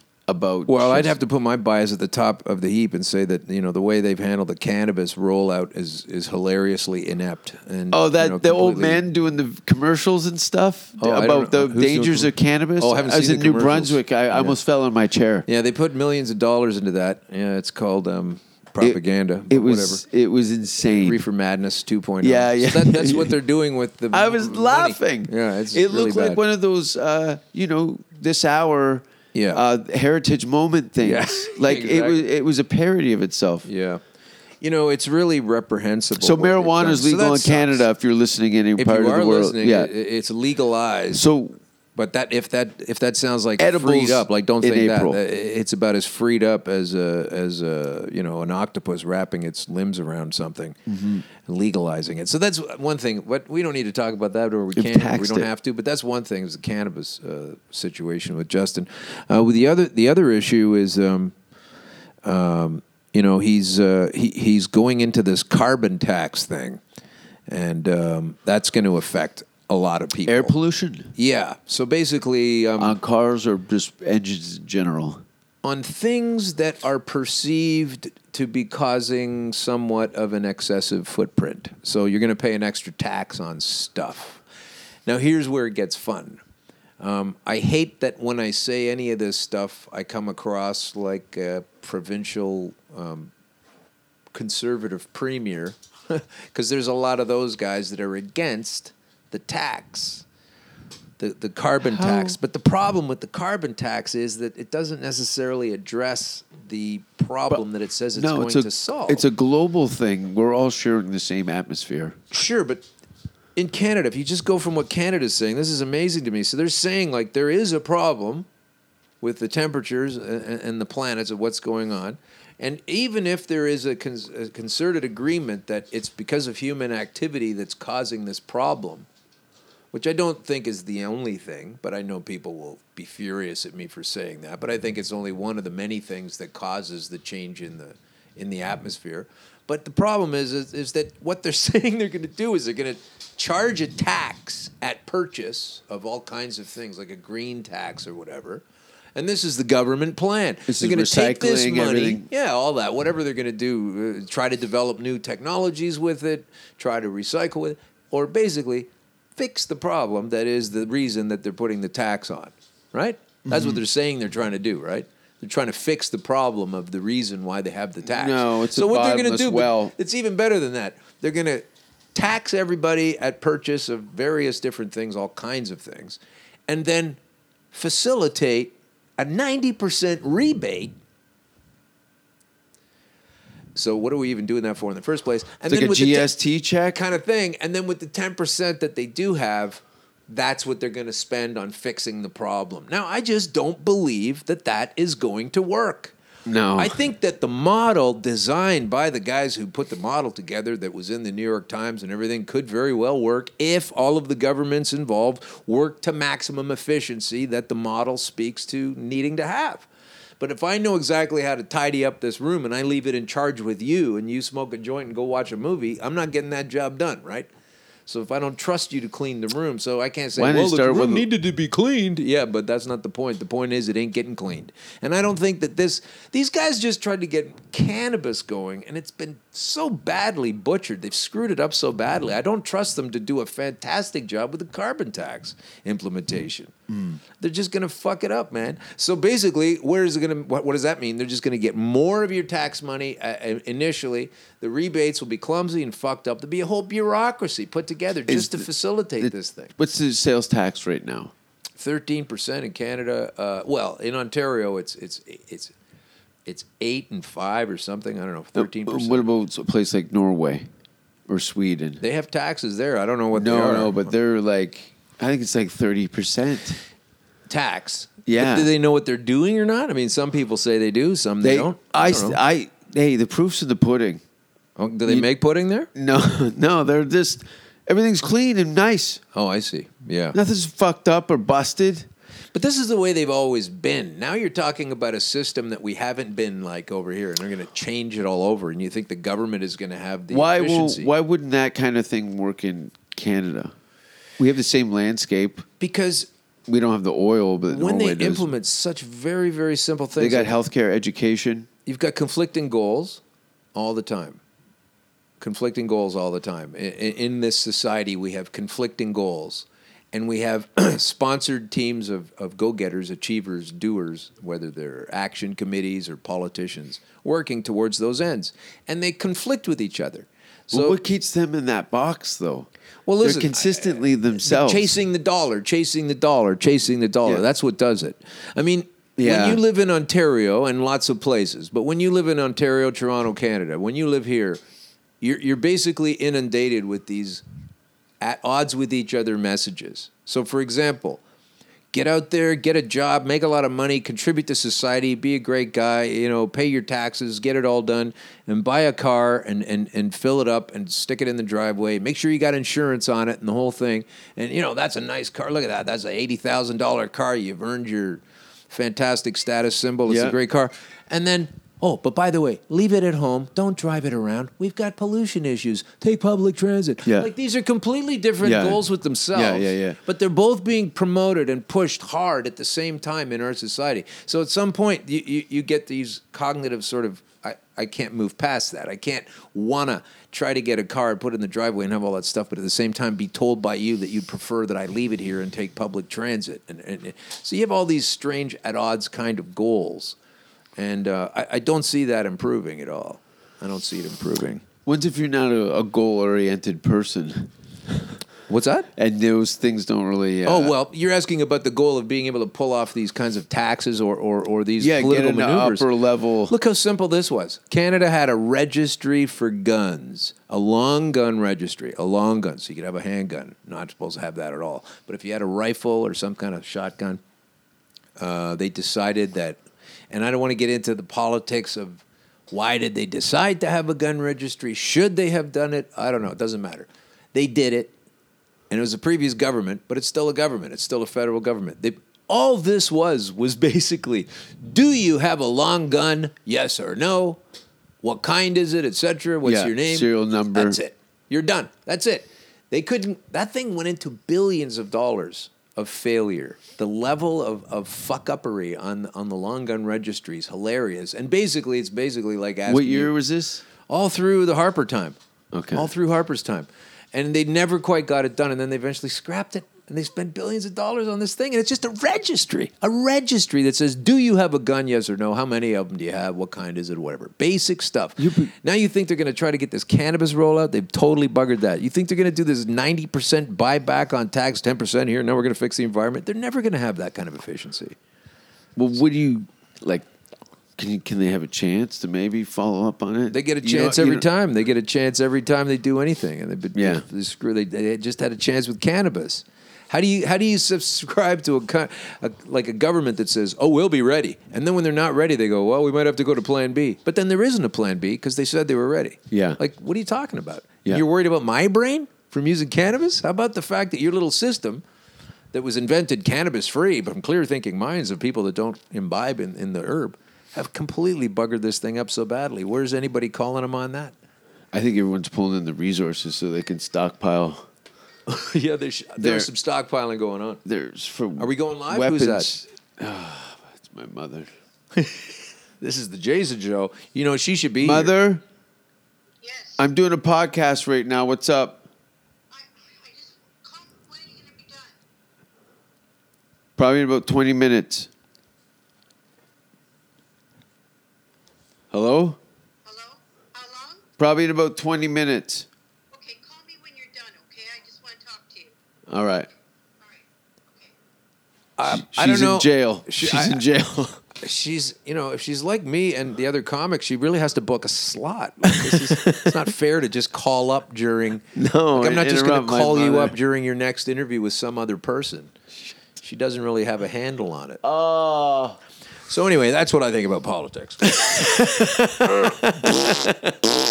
about. Well, I'd just- have to put my bias at the top of the heap and say that you know the way they've handled the cannabis rollout is is hilariously inept. And Oh, that you know, the old completely- man doing the commercials and stuff Oh, I don't about the know. Who's doing dangers of commer- cannabis. Oh, I haven't was seen in the New commercials. Brunswick. I, I Yeah. almost fell on my chair. Yeah, they put millions of dollars into that. Yeah, it's called um, propaganda. It but was it was insane. whatever. Reefer Madness 2.0. Yeah, yeah. So that, that's what they're doing with the. I was money. laughing. Yeah, it's it really looked like bad. one of those, uh, you know, this hour, Yeah. uh, heritage moment things. Yeah. like it was, Exactly. it was a parody of itself. Yeah, you know, it's really reprehensible. So what they've marijuana is done. So legal that in sucks. Canada if you're listening in any If part you of are the world. listening, yeah. it, it's legalized. so But that if that if that sounds like Edibles freed up, like don't in think that April. Uh, it's about as freed up as a as a you know an octopus wrapping its limbs around something, Mm-hmm. legalizing it. So that's one thing. What we don't need to talk about that, or we You've can't, we taxed don't it. have to. But that's one thing is the cannabis uh, situation with Justin. Uh, with the other the other issue is. Um, you know he's uh, he, he's going into this carbon tax thing, and um, that's going to affect a lot of people. air pollution Yeah. So basically, um, on cars or just engines in general. on things that are perceived to be causing somewhat of an excessive footprint. So you're going to pay an extra tax on stuff. Now, here's where it gets fun. Um, I hate that when I say any of this stuff, I come across like a provincial um, conservative premier, because there's a lot of those guys that are against the tax the, the carbon tax. But the problem with the carbon tax is that it doesn't necessarily address the problem that it says it's going a, to solve. It's a global thing. We're all sharing the same atmosphere. sure, but in Canada, if you just go from what Canada's saying, this is amazing to me. So they're saying like there is a problem with the temperatures and, and the planets of what's going on. And even if there is a, cons- a concerted agreement that it's because of human activity that's causing this problem, which I don't think is the only thing, but I know people will be furious at me for saying that, but I think it's only one of the many things that causes the change in the in the atmosphere. But the problem is is, is that what they're saying they're going to do is they're going to charge a tax at purchase of all kinds of things like a green tax or whatever. And this is the government plan. This they're is going to take this recycling, money, everything. yeah, all that. Whatever they're going to do, uh, try to develop new technologies with it, try to recycle it, or basically fix the problem that is the reason that they're putting the tax on, right? That's Mm-hmm. what they're saying they're trying to do, right? They're trying to fix the problem of the reason why they have the tax. No, it's so a what they're going to bottomless do. but well. It's even better than that. They're going to tax everybody at purchase of various different things, all kinds of things, and then facilitate a ninety percent rebate so what are we even doing that for in the first place? And It's like a with the te- GST check. kind of thing. And then with the ten percent that they do have, that's what they're going to spend on fixing the problem. Now I just don't believe that that is going to work. No. I think that the model designed by the guys who put the model together that was in the New York Times and everything could very well work if all of the governments involved work to maximum efficiency that the model speaks to needing to have. But if I know exactly how to tidy up this room and I leave it in charge with you and you smoke a joint and go watch a movie, I'm not getting that job done, right? So if I don't trust you to clean the room, so I can't say, Why didn't well, you the start room with- needed to be cleaned. Yeah, but that's not the point. The point is it ain't getting cleaned. And I don't think that this these guys just tried to get cannabis going and it's been so badly butchered. They've screwed it up so badly. I don't trust them to do a fantastic job with the carbon tax implementation. Hmm. They're just going to fuck it up, man. So basically, where is it going to what, what does that mean? They're just going to get more of your tax money uh, uh, initially. The rebates will be clumsy and fucked up. There'll be a whole bureaucracy put together Is just to the- facilitate this thing. What's the sales tax right now? Uh, Thirteen percent in Canada. Uh, well, in Ontario, it's it's it's it's eight and five or something. I don't know. Thirteen What percent. about a place like Norway or Sweden? They have taxes there. I don't know what they no, are. no, but they're like, I think it's like thirty percent. tax. Yeah. But do they know what they're doing or not? I mean, some people say they do. Some they, They, don't. I, don't know. I, hey, the proof's in the pudding. Oh, do they make pudding there? No, no, they're just everything's clean and nice. Oh, I see. Yeah. Nothing's fucked up or busted. But this is the way they've always been. Now you're talking about a system that we haven't been like over here, and they're going to change it all over. And you think the government is going to have the why will, efficiency? why wouldn't that kind of thing work in Canada? We have the same landscape. because we don't have the oil, but when they Norway does. implement such very very simple they things, got healthcare, education. you've got conflicting goals all the time. Conflicting goals all the time. In, in this society, we have conflicting goals, and we have sponsored teams of, of go getters, achievers, doers, whether they're action committees or politicians, working towards those ends, and they conflict with each other. So So what keeps them in that box though? Well, listen, they're consistently themselves. Chasing the dollar, chasing the dollar, chasing the dollar. Yeah. That's what does it. I mean, Yeah. when you live in Ontario and lots of places, but when you live in Ontario, Toronto, Canada, when you live here, you're, you're basically inundated with these at odds with each other messages. So, for example, get out there, get a job, make a lot of money, contribute to society, be a great guy, you know, pay your taxes, get it all done, and buy a car and, and, and fill it up and stick it in the driveway. Make sure you got insurance on it and the whole thing. And, you know, that's a nice car. Look at that. That's an $80,000 car. You've earned your fantastic status symbol. It's Yeah. a great car. And then, oh, but by the way, leave it at home. Don't drive it around. We've got pollution issues. Take public transit. Yeah. Like these are completely different Yeah. goals with themselves. Yeah, yeah, yeah. But they're both being promoted and pushed hard at the same time in our society. So at some point, you, you, you get these cognitive sort of, I, I can't move past that. I can't want to try to get a car and put it in the driveway and have all that stuff, but at the same time, be told by you that you'd prefer that I leave it here and take public transit. And, and, and- So you have all these strange, at odds kind of goals. And uh, I, I don't see that improving at all. I don't see it improving. What if you're not a, a goal-oriented person What's that? and those things don't really? Uh, Oh well, you're asking about the goal of being able to pull off these kinds of taxes or or, or these yeah, get political an maneuvers. upper level. Look how simple this was. Canada had a registry for guns, a long gun registry, a long gun. So you could have a handgun. Not supposed to have that at all. But if you had a rifle or some kind of shotgun, uh, they decided that, and I don't want to get into the politics of why did they decide to have a gun registry? Should they have done it? I don't know. It doesn't matter. They did it, and it was a previous government, but it's still a government. It's still a federal government. They, all this was was basically, do you have a long gun? Yes or no. What kind is it, etc. What's Yeah, your name? serial number. That's it. You're done. That's it. They couldn't. That thing went into billions of dollars of failure. The level of, of fuck uppery on on the long gun registry is hilarious. And basically, it's basically like asking what you- year was this? all through the Harper time. Okay. All through Harper's time. And they never quite got it done. And then they eventually scrapped it. And they spent billions of dollars on this thing. And it's just a registry, a registry that says, do you have a gun? Yes or no? How many of them do you have? What kind is it? Whatever. Basic stuff. now you think they're going to try to get this cannabis rollout? They've totally buggered that. You think they're going to do this 90% buyback on tax, 10% here? No, we're going to fix the environment. They're never going to have that kind of efficiency. Well, what do you like? Can you, can they have a chance to maybe follow up on it? They get a You know- chance you every know- time. They get a chance every time they do anything, and they've been Yeah. they screw. They, they just had a chance with cannabis. How do you how do you subscribe to a, co- a like a government that says, "Oh, we'll be ready," and then when they're not ready, they go, "Well, we might have to go to Plan B." But then there isn't a Plan B because they said they were ready. Yeah. like what are you talking about? Yeah. You're worried about my brain from using cannabis? How about the fact that your little system that was invented cannabis free from clear thinking minds of people that don't imbibe in, in the herb have completely buggered this thing up so badly. Where's anybody calling them on that? I think everyone's pulling in the resources so they can stockpile. yeah, there's, There- there's some stockpiling going on. There's for Are we going live? Weapons. Who's that? Ah, it's my mother. This is the Jason Joe. You know, she should be. here. Mother, Yes. I'm doing a podcast right now. What's up? I, I just, call, when are you going to be done? Probably in about 20 minutes. Hello? Hello? How long? Probably in about 20 minutes. Okay, call me when you're done, okay? I just want to talk to you. All right. All right. Okay. I, She's I don't know. in jail. She- she's I- in jail. she's you know if she's like me and the other comics she really has to book a slot Like, this is, it's not fair to just call up during No, like, i'm not just going interrupt to my call you mother. up during your next interview with some other person she doesn't really have a handle on it oh. so anyway that's what i think about politics